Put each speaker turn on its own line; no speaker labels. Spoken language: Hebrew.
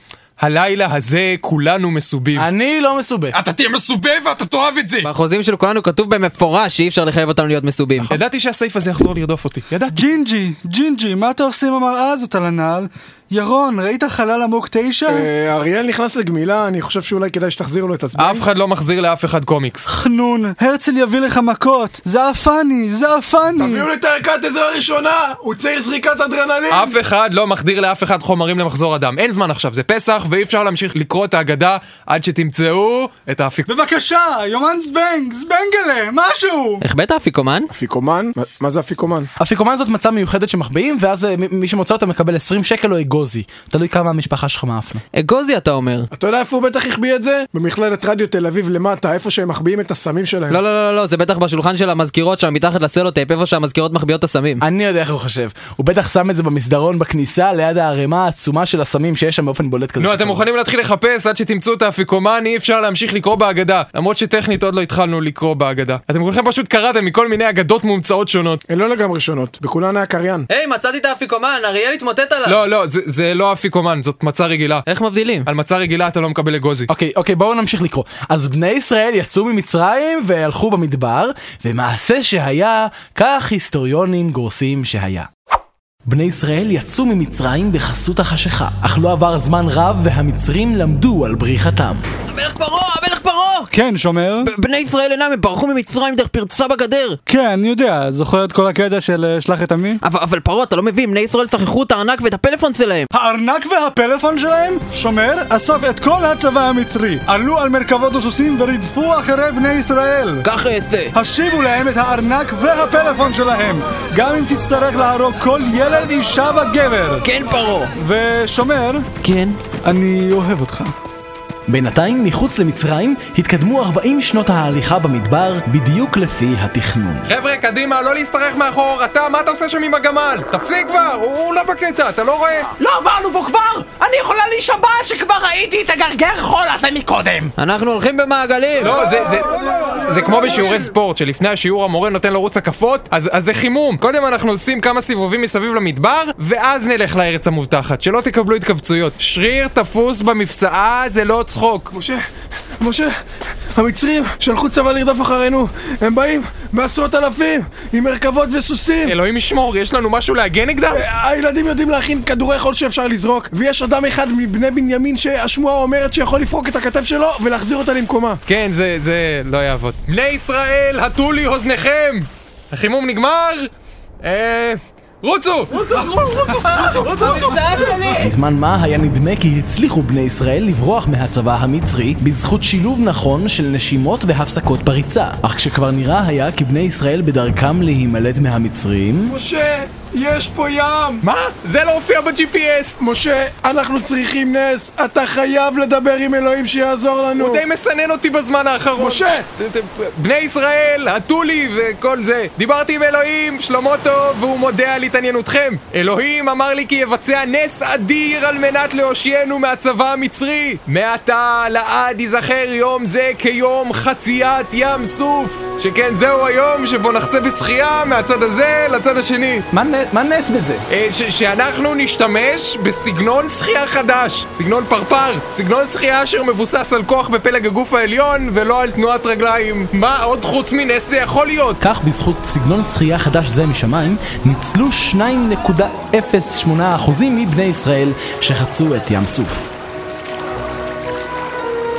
הלילה הזה כולנו מסובים.
אני לא מסובה.
אתה תהיה מסובה ואתה תאהב את זה!
בחוזים של כולנו כתוב במפורש שאי אפשר לחייב אותנו להיות מסובים.
ידעתי שהסעיף הזה יחזור לרדוף אותי, ידעתי.
ג'ינג'י, ג'ינג'י, מה אתה עושה עם המראה הזאת על הנעל? ירון, ראית חלל עמוק תשע?
אה, אריאל נכנס לגמילה, אני חושב שאולי כדאי שתחזירו לו את עצמך.
אף אחד לא מחזיר לאף אחד קומיקס.
חנון, הרצל יביא לך מכות, זעפני, זעפני!
תביאו לי את הערכת עזרה הראשונה! הוא צעיר זריקת אדרנלין!
אה.
אף אחד לא מחדיר לאף אחד חומרים למחזור הדם. אין זמן עכשיו, זה פסח, ואי אפשר להמשיך לקרוא את ההגדה עד שתמצאו את האפיק...
בבקשה, יומן זבנג, זבנגלה, משהו!
החבאת אפיקומן?
אפיקומן? מה- מה זה אפיקומן?
אפיקומן זאת מצה מיוחדת שמחביאים, ואז אה, מ- מי שמוצא אותה מקבל 20 שקל או אגוזי. תלוי כמה המשפחה שלך מאפנה.
אגוזי אתה אומר.
אתה יודע איפה הוא בטח החביא את זה? במכללת רדיו תל אביב למטה, איפה שהם מחביאים את הסמים שלהם.
לא, לא, לא, לא, זה בטח בשולחן של המזכירות שם, מתחת לסלוטייפ, איפה שהמזכירות מחביאות את הסמים.
אני יודע איך הוא חושב. הוא בטח שם את זה במסדרון בכניסה, ליד הערימה העצומה של הסמים שיש שם באופן בולט כזה.
נו, אתם מוכנים להתחיל לחפש עד שתמצאו את האפיקומן, אי אפשר להמשיך לקרוא בהגדה. למרות שטכנית עוד לא התחלנו לקרוא בהגדה. אתם כולכם פשוט קראתם מכל מיני אגדות מומצאות שונות.
הן לא לגמרי שונות, בכולן היה קריין.
היי, מצאתי את האפיקומן, אריאל התמוטט עליו.
לא, לא, זה- זה לא אפיקומן, זאת מצה רגילה.
איך מבדילים?
על מצה רגילה אתה לא מקבל אגוזי.
אוקיי, אוקיי, בואו נמשיך לקרוא. אז בני ישראל יצאו ממצרים והלכו במדבר, ומעשה שהיה, כך היסטוריונים גורסים שהיה. בני ישראל יצאו ממצרים בחסות החשיכה, אך לא עבר זמן רב והמצרים למדו על בריחתם.
המלך פרעה, המלך פרעה!
כן, שומר?
בני ישראל אינם, הם ברחו ממצרים דרך פרצה בגדר!
כן, אני יודע, זוכר את כל הקטע של אה, שלח את עמי?
אבל, אבל פרעה, אתה לא מבין, בני ישראל שכחו את הארנק ואת הפלאפון שלהם!
הארנק והפלאפון שלהם? שומר אסף את כל הצבא המצרי, עלו על מרכבות וסוסים ורדפו אחרי בני ישראל.
ככה אעשה.
השיבו להם את הארנק והפלאפון שלהם, גם אם תצטרך להרוג כל ילד, אישה וגבר.
כן, פרעה.
ושומר,
כן?
אני אוהב אותך.
בינתיים, מחוץ למצרים, התקדמו 40 שנות ההליכה במדבר, בדיוק לפי התכנון.
חבר'ה, קדימה, לא להשתרך מאחור, אתה, מה אתה עושה שם עם הגמל? תפסיק כבר, הוא הוא לא בקטע, אתה לא רואה?
לא עברנו פה כבר! אני יכולה להישבע שכבר ראיתי את הגרגר חול הזה מקודם!
אנחנו הולכים במעגלים!
לא, זה, זה, זה כמו בשיעורי ספורט, שלפני השיעור המורה נותן לרוץ הקפות, אז, אז זה חימום. קודם אנחנו עושים כמה סיבובים מסביב למדבר, ואז נלך לארץ המובטחת, שלא תקבלו התכווצויות. שריר תפוס במפסעה זה לא צחוק.
משה, משה, המצרים שלחו צבא לרדוף אחרינו, הם באים בעשרות אלפים, עם מרכבות וסוסים!
אלוהים ישמור, יש לנו משהו להגן נגדם?
הילדים יודעים להכין כדורי חול שאפשר לזרוק, ויש אדם אחד מבני בנימין שהשמועה אומרת שיכול לפרוק את הכתף שלו ולהחזיר אותה למקומה.
כן, זה, זה לא יעבוד. בני ישראל, הטו לי אוזניכם! החימום נגמר? אה... רוצו! רוצו, רוצו, רוצו, רוצו!
בזמן מה היה נדמה כי הצליחו בני ישראל לברוח מהצבא המצרי בזכות שילוב נכון של נשימות והפסקות בריצה. אך כשכבר נראה היה כי בני ישראל בדרכם להימלט מהמצרים...
משה, יש פה ים!
מה? זה לא הופיע ב-GPS!
משה, אנחנו צריכים נס, אתה חייב לדבר עם אלוהים שיעזור לנו!
הוא די מסנן אותי בזמן האחרון.
משה!
בני ישראל, הטולי וכל זה. דיברתי עם אלוהים, שלמה טוב, והוא מודה על התעניינותכם. אלוהים אמר לי כי יבצע נס אדיר על מנת להושיענו מהצבא המצרי. מעתה לעד ייזכר יום זה כיום חציית ים סוף. שכן זהו היום שבו נחצה בשחייה מהצד הזה לצד השני.
מה נס בזה?
אה, ש- שאנחנו נשתמש בסגנון שחייה חדש, סגנון פרפר, סגנון שחייה אשר מבוסס על כוח בפלג הגוף העליון ולא על תנועת רגליים. מה עוד חוץ מנס זה יכול להיות?
כך בזכות סגנון שחייה חדש זה משמיים, ניצלו 2.08% מבני ישראל שחצו את ים סוף.